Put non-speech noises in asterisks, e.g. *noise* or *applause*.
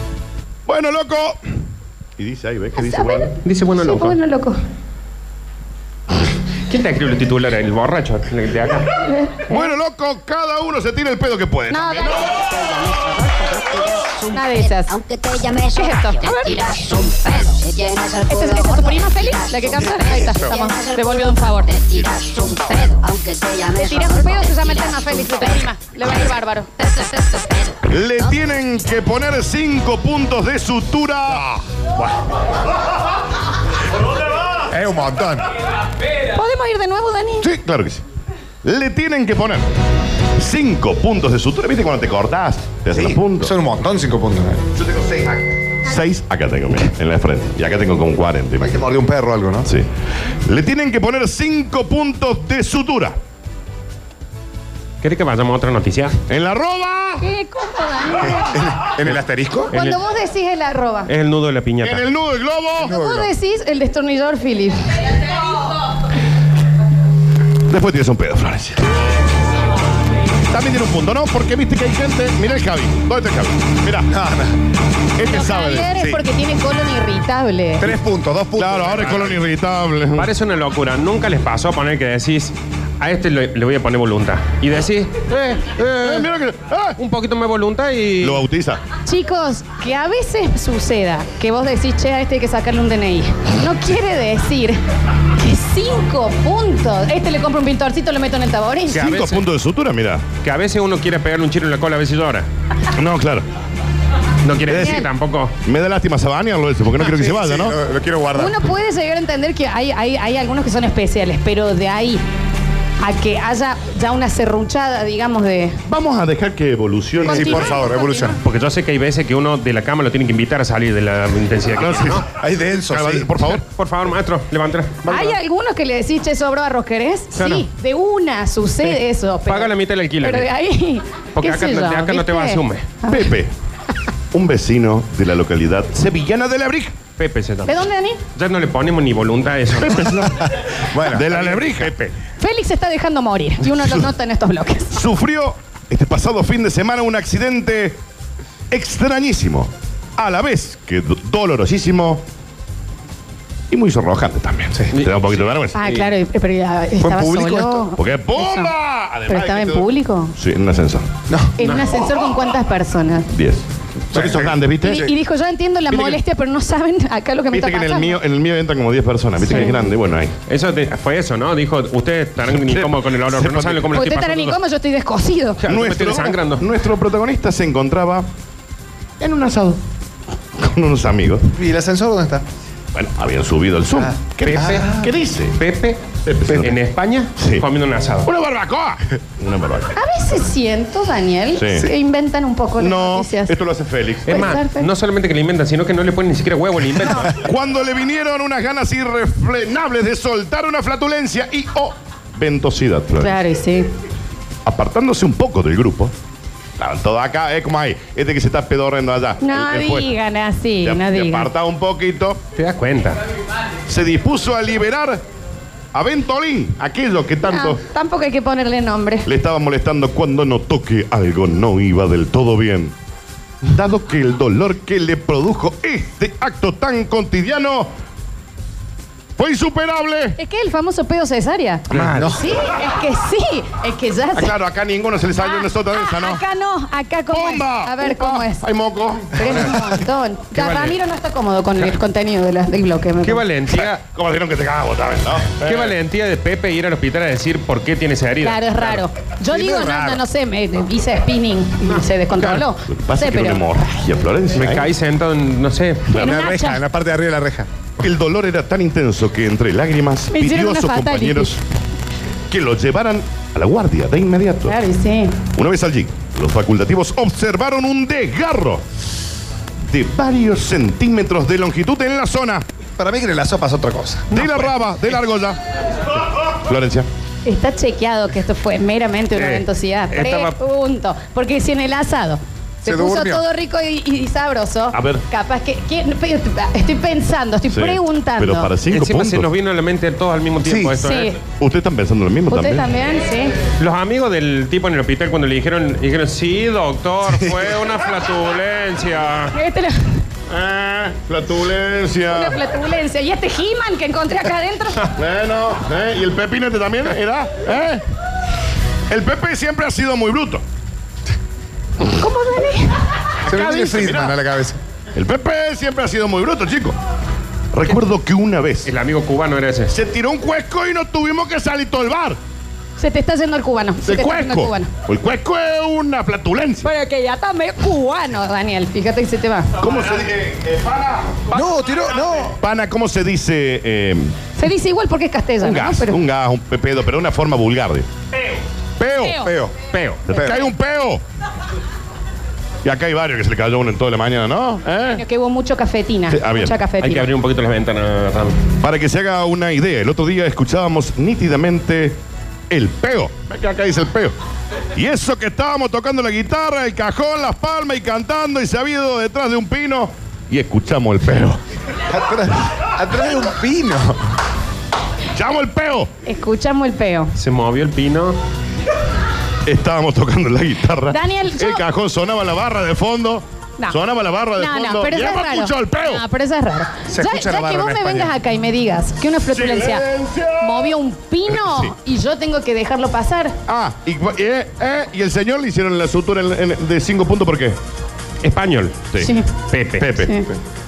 Bueno, loco. Y dice ahí, ¿ves que dice? A ver. Bueno. Dice bueno Sí, loco. bueno, loco. ¿Quién te escribe los titulares? El borracho el de acá. Bueno, loco, cada uno se tira el pedo que puede. No, dale. Una de esas. Aunque te llames ¿Qué es esto? Horacio, A ver. tiras un pedo. Te llenas ¿Esta el es, culo esta es tu gordo, prima Félix? ¿La que canta? Ahí está, estamos devolviendo un favor. Te tiras un pedo. Aunque te llames Tiras un pedo, Horacio, se llama tiras Eterna un Félix, tu pedo. prima. Le va a ir bárbaro. Le tienen que poner cinco puntos de sutura. Es un montón. ¿Podemos ir de nuevo, Dani? Sí, claro que sí. Le tienen que poner cinco puntos de sutura. ¿Viste cuando te cortás? Te hacen los puntos. Son un montón, cinco puntos. ¿eh? Yo tengo seis acá. Seis acá tengo, mira, en la frente. Y acá tengo como 40, Ahí te imagínate. mordió un perro o algo, ¿no? Sí. Le tienen que poner cinco puntos de sutura. ¿Querés que vayamos a otra noticia? En la roba, Qué cómoda, Dani. ¿En el asterisco? Cuando vos decís el arroba, Es el nudo de la piñata. en el nudo del globo. vos decís el destornillador Philip. Después tienes un pedo, Florencia. También tiene un punto, ¿no? Porque viste que hay gente. Mira el Javi. ¿Dónde está el Javi? Mira. Este Los sabe. Javier de- es sí. porque tiene colon irritable. Tres puntos, dos puntos. Claro, ahora es colon irritable. Parece una locura. Nunca les pasó poner que decís, a este le, le voy a poner voluntad. Y decís, eh, eh, Eh, mira que- ¡Ah! un poquito más voluntad y. Lo bautiza. Chicos, que a veces suceda que vos decís, che, a este hay que sacarle un DNI. No quiere decir que cinco puntos. Este le compro un pintorcito, lo meto en el taborín. Que a Cinco veces- puntos de sutura, mira. Que a veces uno quiere pegarle un chino en la cola, a veces llora. No, claro. No quiere Bien. decir tampoco. Me da lástima sabanearlo ese, porque no quiero que se vaya, ¿no? Ah, Lo, lo quiero guardar. Uno puede llegar a entender que hay, hay, hay algunos que son especiales, pero de ahí a que haya ya una serruchada, digamos, de. Vamos a dejar que evolucione. Sí, por Continuamos, favor, evoluciona. Porque yo sé que hay veces que uno de la cama lo tiene que invitar a salir de la intensidad. que No, tiene, sí, ¿no? sí. Ahí denso, Calma, sí. Por favor. Por favor, maestro, levanta. Hay algunos que le decís, che, sobro arroz, ¿querés? Claro. Sí, de una sucede Sí. eso. pero- Paga la mitad del alquiler. Pero de ahí. Porque qué acá, sé no- yo, acá no te va a ¿viste? asumir. Pepe, un vecino de la localidad sevillana de Lebrija. Pepe se ¿De llama. dónde, Dani? Ya no le ponemos ni voluntad a eso. Bueno, de la Lebrija. Pepe. Félix se está dejando morir y *laughs* uno lo nota en estos bloques. Sufrió este pasado fin de semana un accidente extrañísimo. A la vez que do- dolorosísimo y muy sorrojante también. Te da un poquito de vergüenza. Ah, claro, eh, pero ya estaba público solo. esto? Porque es Eso. bomba. Además Pero de estaba que en te- público. Sí, en un ascensor. no. En un ascensor con cuántas personas. 10. Son esos grandes, Y, ¿viste? y dijo, yo entiendo la Viste que- molestia, pero no saben acá lo que me está Viste que en pasando. el mío, en el mío entran como 10 personas, viste Sí. que es grande, bueno ahí. Eso te- fue eso, ¿no? Dijo, ustedes estarán incómodos con el olor, pero no saben cómo les Porque usted está estoy en pasando. coma, yo estoy descosido. Claro, me estoy desangrando. nuestro protagonista se encontraba en un asado con unos amigos. ¿Y el ascensor dónde está? Bueno, habían subido el Zoom. Ah, ¿Qué, Pepe. dice? ¿Qué dice? Pepe, Pepe. en España, Sí. comiendo un asado. ¡Una barbacoa! Una barbacoa. A veces siento, Daniel, Sí. que inventan un poco las No, noticias. esto lo hace Félix. Es más, Perfecto. no solamente que lo inventan, sino que no le ponen ni siquiera huevo, le inventan. Cuando le vinieron unas ganas irrefrenables de soltar una flatulencia y oh, ventosidad, Flor. Claro, y sí. Eh, Apartándose un poco del grupo. Estaban todos acá, es como ahí, este que se está pedorrendo allá. No el- el juez. digan así, Te- no te digan. apartaba un poquito. Te das cuenta. se dispuso a liberar a Ventolín, aquello que tanto No, Ah, tampoco hay que ponerle nombre. le estaba molestando cuando notó que algo no iba del todo bien. Dado que el dolor que le produjo este acto tan cotidiano fue insuperable. Es que el famoso pedo cesárea. Mal. Sí, es que sí, es que ya Ah, se... claro, acá ninguno se le salió una sota de esa, ¿no? Ah, Acá no, acá cómo ¡Bomba! es. A ver Upa, cómo es. Hay moco. Pero es un montón. Ya, vale? Ramiro no está cómodo con el contenido de la- del bloque. me parece. Qué valentía. ¿Cómo dijeron que te cago también, no? Eh. Qué valentía de Pepe ir al hospital a decir por qué tiene esa herida. Claro, es raro. Yo Sí, digo, es no, raro. no, no sé, me, me hice spinning, se descontroló. Lo que No pasa sé, es que era pero. una hemorragia, Florencia. Me ¿eh? caí sentado en, no sé. En En la un hacha. reja, en la parte de arriba de la reja. El dolor era tan intenso que entre lágrimas Me hicieron pidió a una sus fatality. compañeros que lo llevaran a la guardia de inmediato. Claro, y sí. Una vez allí, los facultativos observaron un desgarro de varios centímetros de longitud en la zona Para mí que la sopa es otra cosa. de pues. la raba, de la argolla. Florencia. Está chequeado que esto fue meramente una Eh, ventosidad. estaba- Pregunto. Porque si en el asado Se, Se puso durmió. todo rico y, y sabroso. A ver. Capaz que. que- estoy pensando, estoy Sí. preguntando. Pero para cinco Encima se nos puntos. vino a la mente todos al mismo tiempo Sí. esto, Sí. ¿eh? Ustedes están pensando lo mismo ¿Usted también. también? Sí. Los amigos del tipo en el hospital cuando le dijeron, dijeron, sí, doctor, fue una flatulencia. Este le- Eh, una flatulencia. flatulencia. Y este He-Man que encontré acá adentro. *laughs* Bueno, eh, ¿y el pepino este también era? ¿Eh? El Pepe siempre ha sido muy bruto. ¿Cómo duele? Se me Acá viene dice, Friedman mirá. a la cabeza. El Pepe siempre ha sido muy bruto, chico. Recuerdo que una vez El amigo cubano era ese. se tiró un cuesco y nos tuvimos que salir todo el bar. Se te está yendo el cubano. Se El te está yendo el cuesco. cubano. El cuesco es una flatulencia. Pero que ya está medio cubano, Daniel. Fíjate que se te va. ¿Cómo se dice? No, tiró, no. Pana, ¿cómo se dice? eh, Se dice igual porque es castellano, un ¿no? gas, Pero un gas, un pepedo, pero de una forma vulgar. de- Peo. Peo. Feo. Peo. Se te Peo. cae un peo. Y acá hay varios que se le cayó uno en toda la mañana, ¿no? ¿Eh? que hubo mucho cafetina. Sí, ah, bien. mucha Hay que cafetina. abrir un poquito las ventanas. Ram. Para que se haga una idea, el otro día escuchábamos nítidamente el peo. Ve que acá dice el peo. Y eso que estábamos tocando la guitarra, el cajón, las palmas y cantando y se había ido detrás de un pino y escuchamos el peo. Atrás, atrás de un pino. ¡Llamo el peo! Escuchamos el peo. Se movió el pino. Estábamos tocando la guitarra. Daniel, yo- El cajón sonaba la barra de fondo. No. Sonaba la barra de No, fondo. no, pero y eso es hemos raro. escuchado el peo. No, pero eso es raro. Se ya escucha la ya que vos barra en me España. vengas acá y me digas que una flatulencia ¡Silencio! movió un pino *laughs* Sí. y yo tengo que dejarlo pasar. Ah, y, eh, eh, y el señor le hicieron la sutura en- en- de cinco puntos, ¿por qué? Español. Sí. Sí. Pepe. Pepe. Sí.